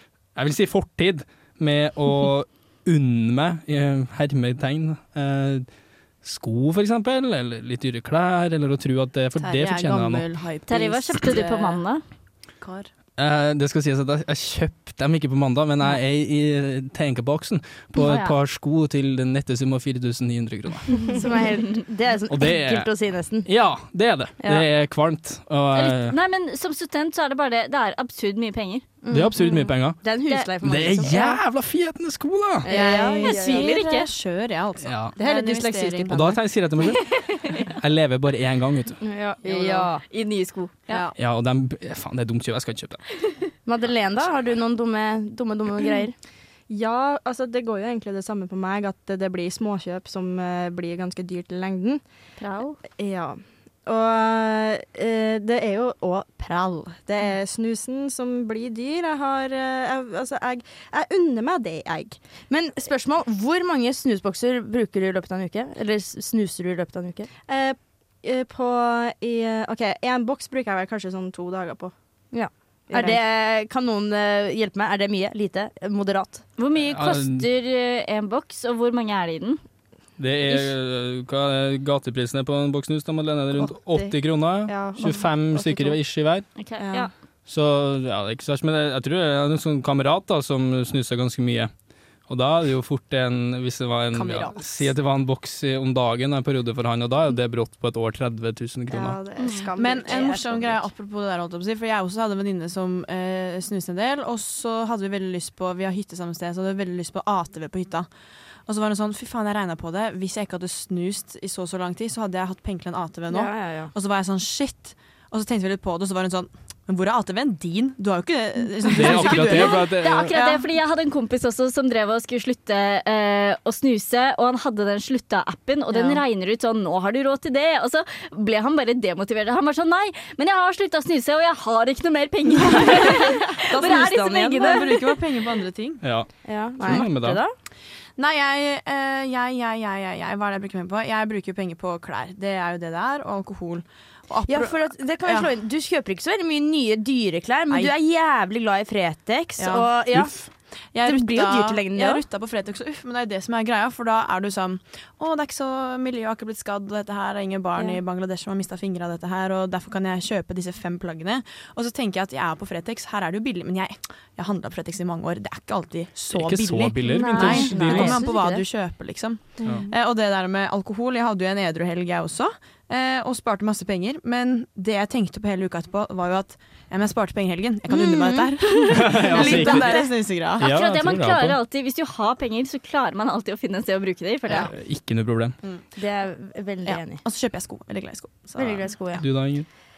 jeg vil si fortid, med å unne meg, i hermetegn, eh, sko for eksempel, eller litt dyre klær, eller å tro at det, for Terje det fortjener jeg nå. gammel, Terje, hva kjøpte du på mandag? Kar. Eh, det skal sies at jeg, jeg kjøpte dem ikke på mandag, men jeg er i tenkeboksen på et par sko til den nette sum av 4900 kroner. Som er helt, det er sånn det er- ekkelt å si, nesten. Ja, det er det. Ja. Det er kvalmt. Og, eh, Nei, men som student så er det bare det. Det er absurd mye penger. Det er absurd mye penger. Det er en husleie for Det er liksom. jævla fietende sko, da! Jeg sviler ikke. Kjør, jeg, altså. Ja. Det er hele dysleksiske. Og da sier jeg til meg selv Jeg lever bare én gang, vet du. Ja. ja. I nye sko. Ja. Ja, og dem, faen, det er dumt kjøp. Jeg skal ikke kjøpe dem. Madeleine, da? Har du noen dumme, dumme, dumme greier? Ja, altså det går jo egentlig det samme på meg, at det blir småkjøp som eh, blir ganske dyrt i lengden. Prao. Ja. Og eh, det er jo òg prall. Det er snusen som blir dyr. Jeg har eh, jeg, Altså, jeg, jeg unner meg det, jeg. Men spørsmål, hvor mange snusbokser bruker du i løpet av en uke? Eller snuser du i løpet av en uke? Eh, eh, på i OK, én boks bruker jeg vel kanskje sånn to dager på. Ja. Er det, kan noen eh, hjelpe meg? Er det mye? Lite? Moderat? Hvor mye koster én en boks, og hvor mange er det i den? Det er, hva er gateprisen er på en boks snus? da, Madeleine? Er det rundt 80. 80 kroner? Ja, 25 stykker 82. ish i hver. Okay, Ja. ja. Så ja, det er ikke så verst. Men jeg, jeg tror jeg har en sånn kamerat da, som snuser ganske mye. Og da er det jo fort en Hvis det var en ja, Si at det var en boks om dagen en periode for han, og da er det brått på et år 30 000 kroner. det er. Men en er morsom greie apropos det der, holdt jeg på å si, for jeg også hadde en venninne som eh, snuste en del, og så hadde vi veldig lyst på Vi har hytte samme sted, så hadde vi veldig lyst på ATV på hytta. Og så var det sånn, fy faen, jeg regna på det. Hvis jeg ikke hadde snust i så og så lang tid, så hadde jeg hatt penger til en ATV nå. Ja, ja, ja. Og så var jeg sånn, shit. Og så tenkte vi litt på det, og så var hun sånn Men hvor er ATV-en din? Du har jo ikke liksom, Det er akkurat det. Det, Det er akkurat det, fordi jeg hadde en kompis også som drev og skulle slutte eh, å snuse, og han hadde den slutta-appen, og den Ja. regner ut sånn 'nå har du råd til det', og så ble han bare demotivert. Han var sånn 'nei, men jeg har slutta å snuse, og jeg har ikke noe mer penger'. Da Hvor er snuste disse han igjen. pengene? Jeg bruker bare penger på andre ting. ja. Ja. Hva det da? Nei, jeg, eh, jeg, jeg, jeg, jeg, jeg, hva er det jeg bruker penger på? Jeg bruker penger på klær. Det er jo det det er, og alkohol. Ja, for at, det kan jeg slå inn. Du kjøper ikke så veldig mye nye dyreklær, men Nei. du er jævlig glad i Fretex. Ja. Og, ja. Uff. Jeg Det blir jo dyrt til lengden, det Jeg rutta på Fretex og uff, men det er det som er greia, for da er du sånn Å, det er ikke så Miljøet har ikke blitt skadd, og dette her er ingen barn Ja. i Bangladesh som har mista fingre av dette her, og derfor kan jeg kjøpe disse fem plaggene. Og så tenker jeg at jeg er på Fretex, her er det jo billig, men jeg jeg har handla på Fretex i mange år, det er ikke alltid så Det er ikke billig. så billig. Nei, Nei, det kommer an på hva du kjøper, liksom. Ja. Eh, og det der med alkohol, jeg hadde jo en edru helg jeg også, eh, og sparte masse penger. Men det jeg tenkte på hele uka etterpå, var jo at ja, men jeg sparte penger i helgen, jeg kan unne meg dette her. Litt av den der snusegreia. Ja, Akkurat det man det er klarer alltid Hvis du har penger, så klarer man alltid å finne et sted å bruke det i. føler jeg. Eh, Ikke noe problem. Det er jeg veldig Ja. enig i. Og så kjøper jeg sko. Veldig glad i sko. Så. Veldig glad i sko, ja. Du da, Inger?